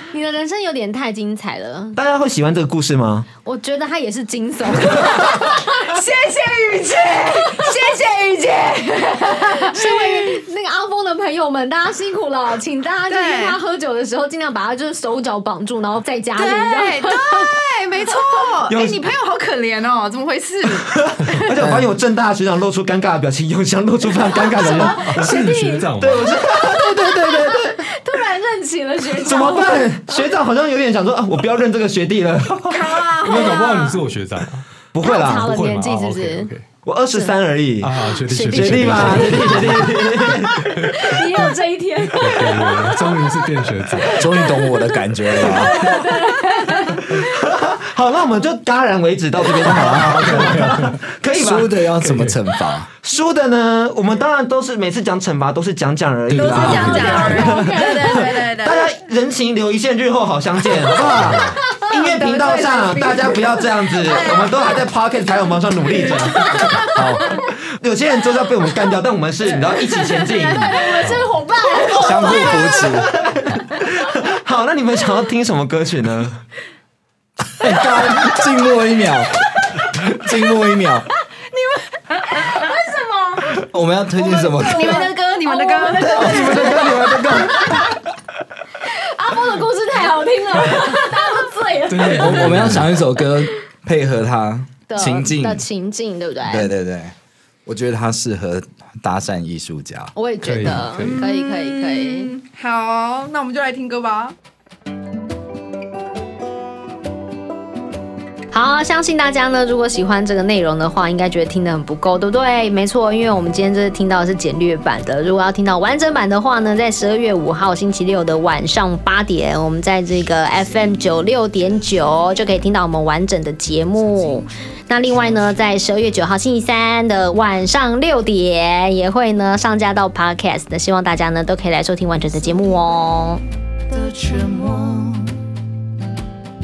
你的人生有点太精彩 了，大家会喜欢这个故事吗？”我觉得他也是惊悚。谢谢 雨姐，谢谢雨姐。身为那个阿峰的朋友们，大家辛苦了，请大家就是对跟他喝酒的时候，尽量把他就是手脚绑住，然后在家里这对样。对，没错。哎、有你朋友好可怜哦，怎么回 事？而且我发现我正大学长露出尴尬的表情，永祥露出非常尴尬的表我是你学长吗？对，我是对对对对对。突然认起了学怎么长，办？ 学长好像有点想说啊，我不要认这个学弟了。 你们搞不好你是我学长啊，不会太好啦了，不会年吗？纪啊是不 OK，OK 是我二十三而已。啊，学弟学弟学弟嘛，学弟学弟，啊你有这一天。对对对终于是变学长。终于懂我的感觉了啊吧？好，那我们就戛然为止到这边就好 了，可以吧？输的要怎么惩罚？输的呢，我们当然都是每次讲惩罚都是讲讲而已都是啦，讲讲而已。对对对对大对。家人情留一线，日后好相 见，好不好？音乐频道上，大家不要这样子，我们都还在 Pocket 排行榜上努力着。好，有些人就是要被我们干掉，但我们是你知道一起前进。我们是伙伴，相互扶持。好，那你们想要听什么歌曲呢？哎，刚刚静默一秒，静默一秒。你们为什么？我们要推荐什么？你们的歌，你们的哦歌，你们的歌，你 们的歌。阿峰的故事太好 听了，大家都醉了。真的，我我们要想一首歌配合它的情境。的情境，对不对？对对对，我觉得它适合搭讪艺术家。我也觉得嗯可以可以可以可以。嗯好，那我们就来听歌吧。好，相信大家呢，如果喜欢这个内容的话，应该觉得听得很不够，对不对？没错，因为我们今天这听到的是简略版的，如果要听到完整版的话呢，在十二月五号星期六的晚上八点，我们在这个 FM 九六点九就可以听到我们完整的节目。那另外呢，在十二月九号星期三的晚上六点，也会呢上架到 Podcast 的，希望大家呢都可以来收听完整的节目哦。的沉默，